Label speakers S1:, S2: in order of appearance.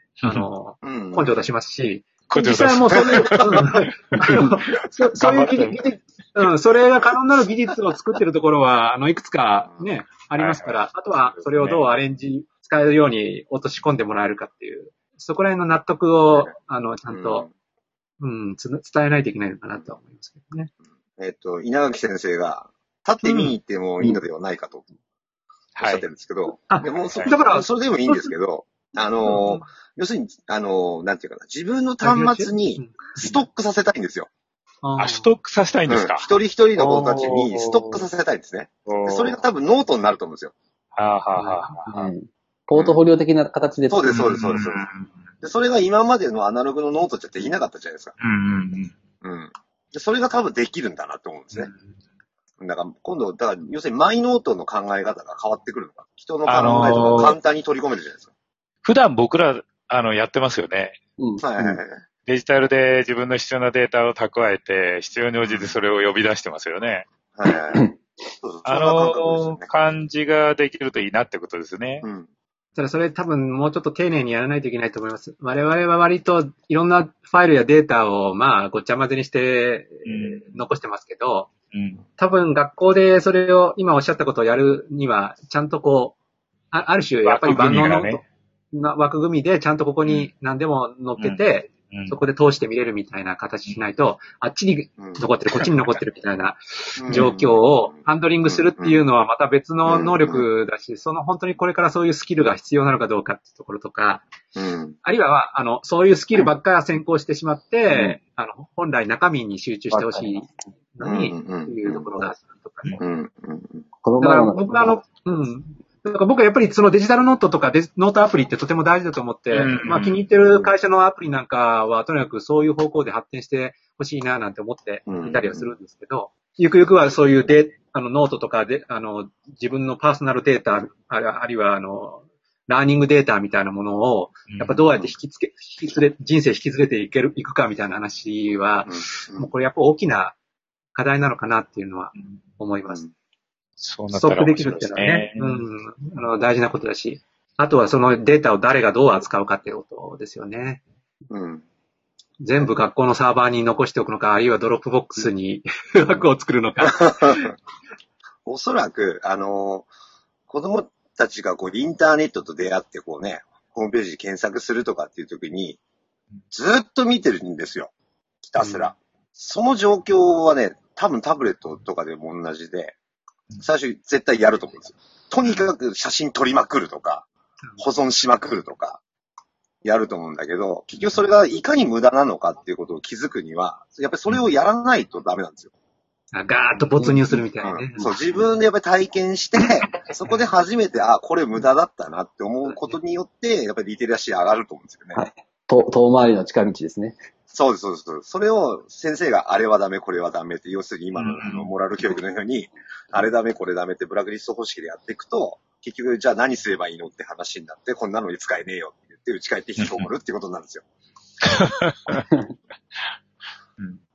S1: あの、
S2: うん。
S1: 根性出しますし、実際もうそういう、そそういう技術、うん、それが可能になる技術を作ってるところは、あの、いくつかね、ありますから、あとはそれをどうアレンジ、使えるように落とし込んでもらえるかっていう、そこら辺の納得を、あの、ちゃんと、うん、つ伝えないといけないのかなとは思いますけどね。
S2: えっと、稲垣先生が、立って見に行ってもいいのではないかとおっしゃ
S3: はい
S2: って。るんですけど、
S1: あ
S2: でもそ
S1: だから
S2: それでもいいんですけど、あの、要するに、あの、なんていうかな、自分の端末にストックさせたいんですよ。
S3: あ、ストックさせたいんですか？
S2: うん、一人一人の子たちにストックさせたいんですね。でそれが多分ノートになると思うんですよ。
S3: はあ、はあはあはあ、
S4: うんポートフォリオ的な形で。
S2: そうです、そうです、そうです。でそれが今までのアナログのノートじゃできなかったじゃないですか。
S3: うんうんうん。
S2: うん。でそれが多分できるんだなと思うんですね。だから今度、だから要するにマイノートの考え方が変わってくるのか。人の考えと
S3: あのー
S2: か簡単に取り込めるじゃないですか。
S3: 普段僕ら、あの、やってますよね。
S4: うん。
S2: はいはいはい。
S3: デジタルで自分の必要なデータを蓄えて、必要に応じてそれを呼び出してますよね。
S2: はいはいはい。そうそう
S3: あの
S2: ね
S3: 感じができるといいなってことですね。
S2: うん。
S1: ただそれ多分もうちょっと丁寧にやらないといけないと思います。我々は割といろんなファイルやデータをまあごっちゃ混ぜにして
S3: うん
S1: 残してますけど、
S3: うん。
S1: 多分学校でそれを今おっしゃったことをやるには、ちゃんとこう、あある種やっぱり万能の
S3: ね
S1: な枠組みでちゃんとここに何でも載っけて、
S3: うん。
S1: そこで通して見れるみたいな形しないと、あっちに
S2: うん
S1: 残ってる、こっちに残ってるみたいな
S2: うん。
S1: 状況をハンドリングするっていうのはまた別の能力だし、その本当にこれからそういうスキルが必要なのかどうかっていうところとか、
S2: うん。
S1: あるいは、あの、そういうスキルばっかり先行してしまって、あの、本来中身に集中してほしいのに、っていうところがあるとかね。だから僕はあの、うん。だから僕はやっぱりそのデジタルノートとかデジノートアプリってとても大事だと思って、
S3: うん
S1: まあ気に入ってる会社のアプリなんかはとにかくそういう方向で発展してほしいななんて思っていたりはするんですけど、ゆくゆくはそういうデあのノートとかで、あの、自分のパーソナルデータ、あるあるいはあの、ラーニングデータみたいなものを、やっぱどうやって引きつけ、引き連れ、人生引き連れていける、いくかみたいな話は、もうこれやっぱ大きな課題なのかなっていうのは思います。
S3: そうなっ
S1: ストップできるっていうのは
S3: ね
S1: ね、。うん、あの、大事なことだし、あとはそのデータを誰がどう扱うかっていうことですよね。
S2: うん。
S1: 全部学校のサーバーに残しておくのか、あるいはドロップボックスに枠を作るのか。
S2: おそらく、あの、子供たちがこう、インターネットと出会ってこうね、ホームページ検索するとかっていう時に、ずっと見てるんですよ。ひたすら。その状況はね、多分タブレットとかでも同じで、最初絶対やると思うんですよ。とにかく写真撮りまくるとか、保存しまくるとか、やると思うんだけど、結局それがいかに無駄なのかっていうことを気づくには、やっぱりそれをやらないとダメなんですよ。
S1: ガーッと没入するみたいなね
S2: う。んそう、自分でやっぱり体験して、そこで初めて、あ、これ無駄だったなって思うことによって、やっぱりリテラシー上がると思うんですよね。
S4: はいと遠回りの近道ですね。
S2: そうです、そうですそうです。それを先生があれはダメ、これはダメって、要するに今の
S3: うん
S2: あのモラル教育のように、あれダメ、これダメってブラックリスト方式でやっていくと、結局じゃあ何すればいいのって話になって、こんなのに使えねえよって言って打ち返って引きこもるっていうことなんですよ。
S3: うん